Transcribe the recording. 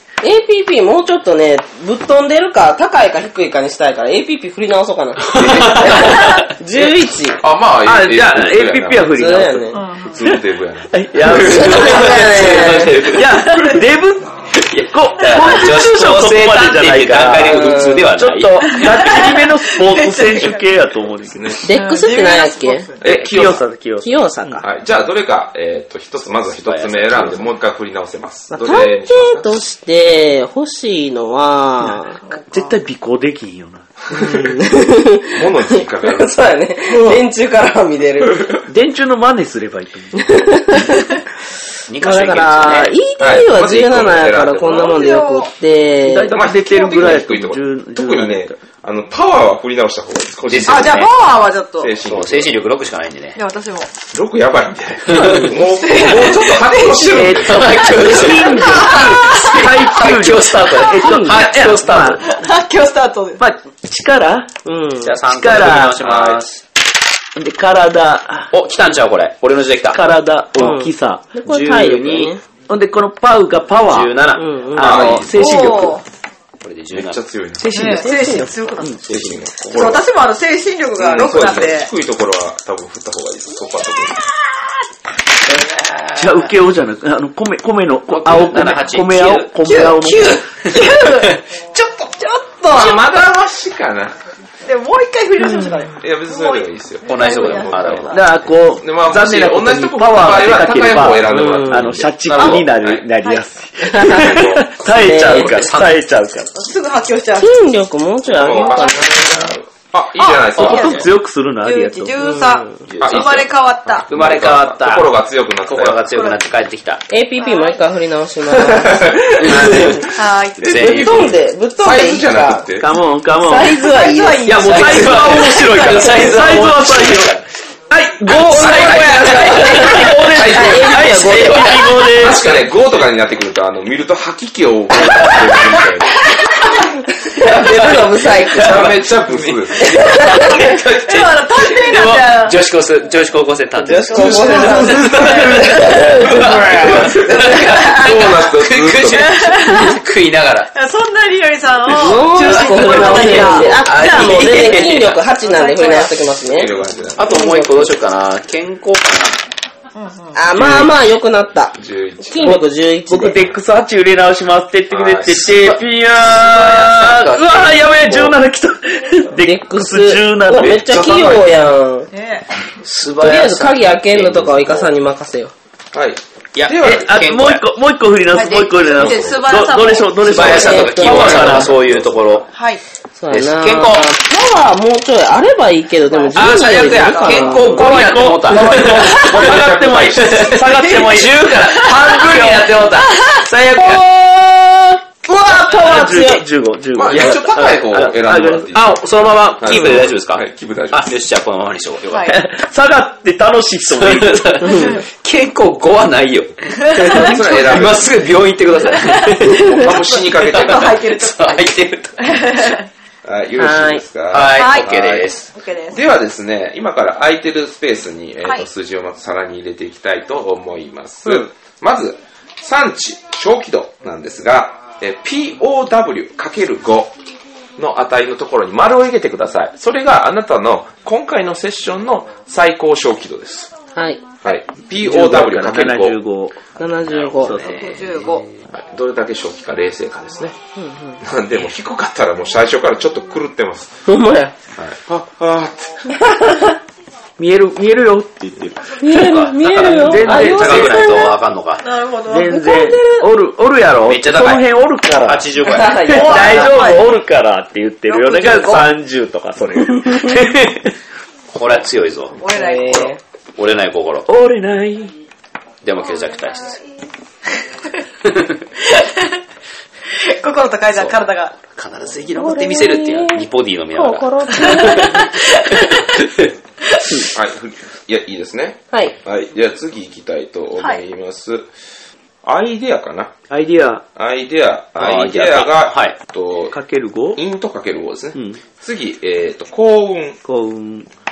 APP もうちょっとね、ぶっ飛んでるか、高いか低いかにしたいから、APP 振り直そう かな。11。あ、まあ、あ、じゃあ、APP 振は不利そうやね。普通のデブ やな。い や、いや、デブ、こ、コン女ス子ション高そこ生ま探でじ偵っゃなていいうか段階ら。で普通ではない。ちょっと、大きめのスポーツ選手系やと思うんですね。デックスって何やっけえ、清清ささ、清さ。器用さか。はい。じゃあ、どれか、えっと、一つ、まずは一つ目選んで、もう一回振り直せます。探どれにし偵ますとして欲しいのは、絶対尾行できひんよな。か物に引っかかる。そうやね。電柱からは見れる。電柱の真似すればいいと思う。 2まあだから、EDU は17やからこんなもんでよくって。大まあ、学出出ててるるぐぐららいい低いところ。特にね、あの、パワーは振り直した方がいいです。個人的にあ、じゃあパワーはちょっと。精い神精神力6しかないんで ね。や、私も。 力やばいんで。もう、もうちょっと発狂してるえんっでと、最強スタート。えっと、発狂スタート。発狂スタートです。まあ、力うん。じゃあ3回振り力直します。で、体、お、来たんちゃうこれ。俺の字できた。体、大きさ。で、これ体力やね。ほんで、このパウがパワー。 17。うんうん。ああの、いい精神おー力。これでめっちゃ17。強いな。精神ね力。精神強くなった。精神の心そう私もあの精神力がうんそ6うでなんすねで。低いところは多分振った方がいいです。そこは特に。じゃあ、受けようじゃなく、あの、米、米の、こ青米、 7 8米青、 9米青の。ちょっと、ちょっあ、とまだましかな。でももう一回振り出しましたからね。いや、別にそれでもいいですよ。同じとこでも。あ、ななるるほほどど。だから、こう、でまあ残念なこともし同じにとこパワーが高高けれい方を選んでもらっていば、いんであの、社畜になる、なりやすい。耐えちゃうから、耐えちゃうから。すぐ発狂しちゃう。筋力もうちょい上げようかあ、いいじゃないですあか。音強くするのありやと11、。13。あ生まれ変わった。生まれ変わった。心が強くなったよ。心が強くなって帰ってきた。 APP もう一回振り直します。はーい。ぶっ飛んで、ぶっ飛んサイでズいいじゃかならく。て。カモン、カモン。サイズはいいよ。はいいや、もうサイズは面白いから。サイズは面白いから。はい、5、最最高後やはい、最後で確かね、5とかになってくると、あの、見ると吐き気を起こるみベルのブサイク。たいな。めちゃめちゃブスです。でもあの、探で偵なんもじ女ゃ、子高生、女子高校生立ってる。高校生なんでそうな ったずっとね食いながら。そんなりよりさんをもう中心一個に振これり直してるんで。あ、じゃあもう全然筋力8なんで振り直してきますね色。が入ってない。あともう一個どうしようかな。健康かあ、まあまあ良くなった。 11。筋力11僕、で。デックス8売れ直します。てってくれてて、ピヤーうわー、やべえ、17来た。デックスうわ17めっちゃ器用やん。ね素とりあえ早ずさ。鍵開けんのとかはイカさんに任せよはい。いや、え、あ健もう康や一個、もう一個振り直はいす、もう一個振り直。です素晴らしさもどどれしょう、どれし素ょう。早さとか器用さとかそういうところ。はい。そうやなです健康パワーもうちょいあればいいけど、でも10あー、最よ悪りやいるか。な健康5になってもうた。下がってもいい。下がってもいい。 10から半分になってもうた。最悪や。うわーパワー強い15、15。まあ、一応高い方を選んでもらっていいあ、そのままキープで大丈夫ですかはい、キープ大丈夫 あ、よし、じゃあこのままにしよう。よかっはた。い。下がって楽しい人もいる。 健康5はないよ。です。それは選今すぐ病院行ってください。 ぶ。もうも死にかけてる。入ってると。そう、入ってると。はい、よろしいですかははいい、OK です。 OK です。ではですね、今から空いてるスペースに、えーとはい数字をまずさらに入れていきたいと思います。まず、産地、小気度なんですが、えー POW×5 の値のところに丸を入れてください。それがあなたの今回のセッションの最高小気度です。はい。はい。POW×5。 POW75。 75。 15。はいどれだけ正気か冷静かですね。なん で、もう低かったらもう最初からちょっと狂ってます。ほんまや。はい。あ、あーって。見える、見えるよって言ってる。見える、見えるよ。全然あ、よ高しくないとあかん のか。なるほど。全然、おる、おるやろめっちゃ高いその辺おるから。 85や。大丈夫、おるからって言ってるよ。だから65 30とか、それ。 これは強いぞ。折れない心。折れない心。折れない。でも虚弱体質。心と体、体が。必ず生き残ってみせるっていうのはニポディの見ながら。心強はい。ふいや、いいですね。はい。はい。じゃあ次行きたいと思います。アイデアかなアイディアアイデア、あアーイデアが、はいえっと、かける 5? インとかける5ですね。うん次、えっ、と、幸運。幸運。